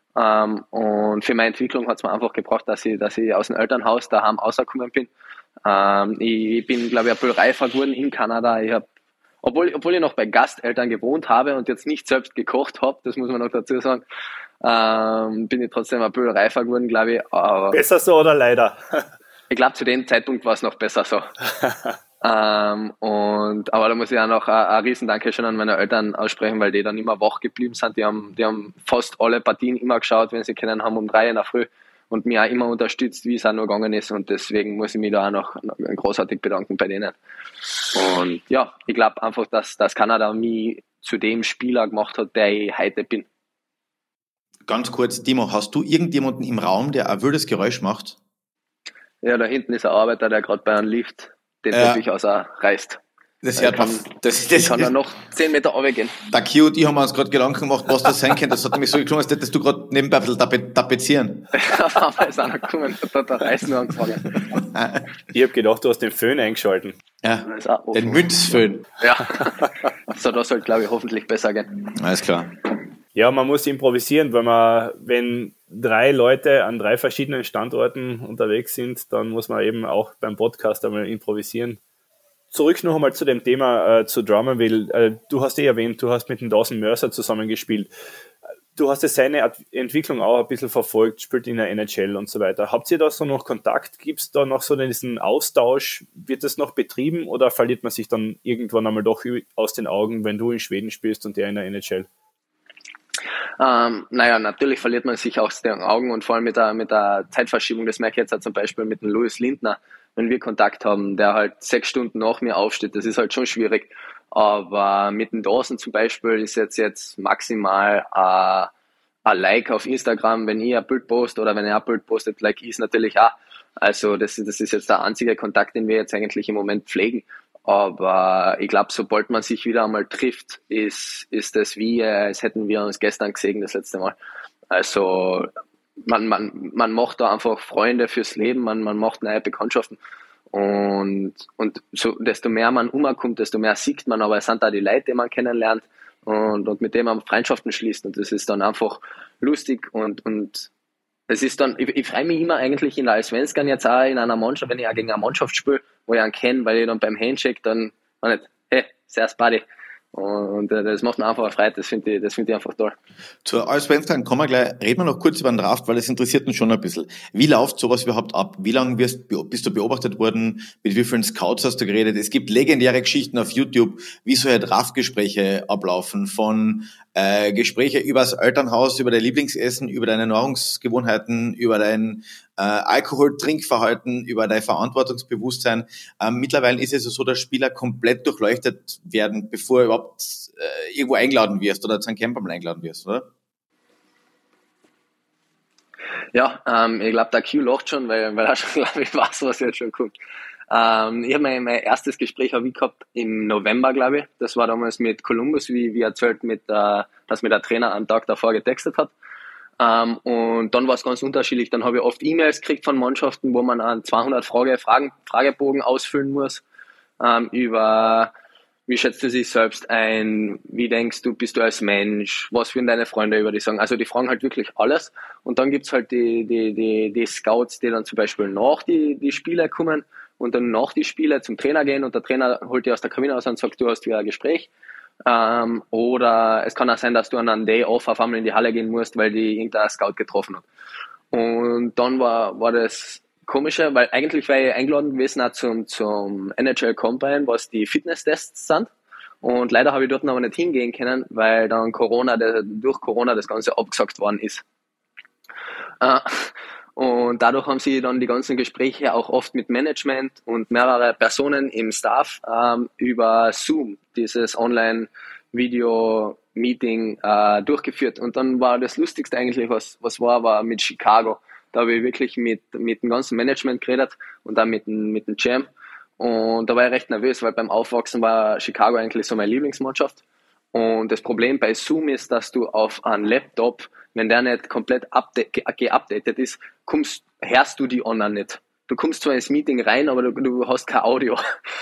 Ähm, und für meine Entwicklung hat es mir einfach gebraucht, dass ich, dass ich aus dem Elternhaus daheim rausgekommen bin. Ähm, ich, ich bin, glaube ich, ein bisschen reifer geworden in Kanada. Ich habe obwohl, obwohl ich noch bei Gasteltern gewohnt habe und jetzt nicht selbst gekocht habe, das muss man noch dazu sagen, ähm, bin ich trotzdem ein bisschen reifer geworden, glaube ich. Aber besser so oder leider? ich glaube, zu dem Zeitpunkt war es noch besser so. ähm, und, aber da muss ich auch noch ein, ein Riesendanke schon an meine Eltern aussprechen, weil die dann immer wach geblieben sind. Die haben, die haben fast alle Partien immer geschaut, wenn sie können haben, um drei in der Früh und mir auch immer unterstützt, wie es auch nur gegangen ist. Und deswegen muss ich mich da auch noch großartig bedanken bei denen. Und ja, ich glaube einfach, dass, dass Kanada mich zu dem Spieler gemacht hat, der ich heute bin. Ganz kurz, Timo, hast du irgendjemanden im Raum, der ein wildes Geräusch macht? Ja, da hinten ist ein Arbeiter, der gerade bei einem Lift den ja. durchaus auch reißt. Das hört man. Das, das kann er noch 10 Meter runtergehen. Der Q und ich haben uns gerade Gedanken gemacht, was das sein könnte. Das hat nämlich so geklungen, als hättest du gerade nebenbei ein bisschen tape tapezieren. aber ist einer gekommen, da hat der Reiß nur angefangen. ich habe gedacht, du hast den Föhn eingeschalten. Ja, den Münzföhn. Ja, so das soll, glaube ich, hoffentlich besser gehen. Alles klar. Ja, man muss improvisieren, weil man, wenn drei Leute an drei verschiedenen Standorten unterwegs sind, dann muss man eben auch beim Podcast einmal improvisieren zurück noch einmal zu dem Thema äh, zu Drummondville. Äh, du hast eh erwähnt, du hast mit dem Dawson Mercer zusammengespielt. Du hast ja seine Entwicklung auch ein bisschen verfolgt, spielt in der NHL und so weiter. Habt ihr da so noch Kontakt? Gibt es da noch so diesen Austausch? Wird das noch betrieben oder verliert man sich dann irgendwann einmal doch aus den Augen, wenn du in Schweden spielst und der in der NHL? Ähm, naja, natürlich verliert man sich aus den Augen und vor allem mit der, mit der Zeitverschiebung. Das merke ich jetzt zum Beispiel mit dem Louis Lindner wenn wir Kontakt haben, der halt sechs Stunden nach mir aufsteht, das ist halt schon schwierig. Aber mit dem Dawson zum Beispiel ist jetzt jetzt maximal äh, ein Like auf Instagram, wenn ich ein Bild post oder wenn er ein Bild postet, like es natürlich auch. Also das, das ist jetzt der einzige Kontakt, den wir jetzt eigentlich im Moment pflegen. Aber ich glaube, sobald man sich wieder einmal trifft, ist, ist das wie, als hätten wir uns gestern gesehen, das letzte Mal. Also man, man, man macht da einfach Freunde fürs Leben, man, man macht neue Bekanntschaften. Und, und so, desto mehr man umkommt, desto mehr sieht man, aber es sind da die Leute, die man kennenlernt und, und mit denen man Freundschaften schließt. Und das ist dann einfach lustig und, und es ist dann, ich, ich freue mich immer eigentlich in der Allsvenskan jetzt auch in einer Mannschaft, wenn ich auch gegen eine Mannschaft spiele, wo ich einen kenne, weil ich dann beim Handshake dann, nicht, hey, sehr Buddy, und äh, das macht mir einfach Freude, das finde ich, das find ich einfach toll. Zur Allsvenskan kommen wir gleich, reden wir noch kurz über den Draft, weil das interessiert uns schon ein bisschen. Wie läuft sowas überhaupt ab? Wie lange bist du beobachtet worden? Mit wie vielen Scouts hast du geredet? Es gibt legendäre Geschichten auf YouTube, wie solche Draftgespräche ablaufen, von äh, Gespräche über das Elternhaus, über dein Lieblingsessen, über deine Nahrungsgewohnheiten, über dein äh, Alkohol-Trinkverhalten, über dein Verantwortungsbewusstsein. Ähm, mittlerweile ist es so, dass Spieler komplett durchleuchtet werden, bevor überhaupt äh, irgendwo eingeladen wirst oder zu einem Camp eingeladen wirst, oder? Ja, ähm, ich glaube, der Q lacht schon, weil, weil er schon, glaube ich, weiß, was jetzt schon kommt. Ähm, ich habe mein, mein erstes Gespräch habe ich gehabt im November, glaube ich. Das war damals mit Columbus, wie, wie erzählt, mit, äh, dass mir der Trainer am Tag davor getextet hat. Ähm, und dann war es ganz unterschiedlich. Dann habe ich oft E-Mails gekriegt von Mannschaften, wo man einen 200 Frage, Fragen, Fragebogen ausfüllen muss ähm, über wie schätzt du dich selbst ein? Wie denkst du, bist du als Mensch? Was würden deine Freunde über dich sagen? Also die fragen halt wirklich alles. Und dann gibt's halt die, die, die, die Scouts, die dann zum Beispiel nach die, die Spiele kommen und dann nach die Spiele zum Trainer gehen und der Trainer holt dir aus der Kabine aus und sagt, du hast wieder ein Gespräch. Ähm, oder es kann auch sein, dass du an einem Day off auf einmal in die Halle gehen musst, weil die irgendein Scout getroffen hat. Und dann war, war das komische, weil eigentlich war ich eingeladen gewesen auch zum, zum NHL Combine, was die Fitnesstests sind. Und leider habe ich dort noch nicht hingehen können, weil dann Corona, der, durch Corona das Ganze abgesagt worden ist. Äh, Und dadurch haben sie dann die ganzen Gespräche auch oft mit Management und mehrere Personen im Staff ähm, über Zoom, dieses Online-Video-Meeting äh, durchgeführt. Und dann war das Lustigste eigentlich, was, was war, war mit Chicago. Da habe ich wirklich mit, mit dem ganzen Management geredet und dann mit, mit dem Jam. Und da war ich recht nervös, weil beim Aufwachsen war Chicago eigentlich so meine Lieblingsmannschaft. Und das Problem bei Zoom ist, dass du auf einem Laptop, wenn der nicht komplett geupdatet ist, kommst, hörst du die online nicht. Du kommst zwar ins Meeting rein, aber du, du hast kein Audio.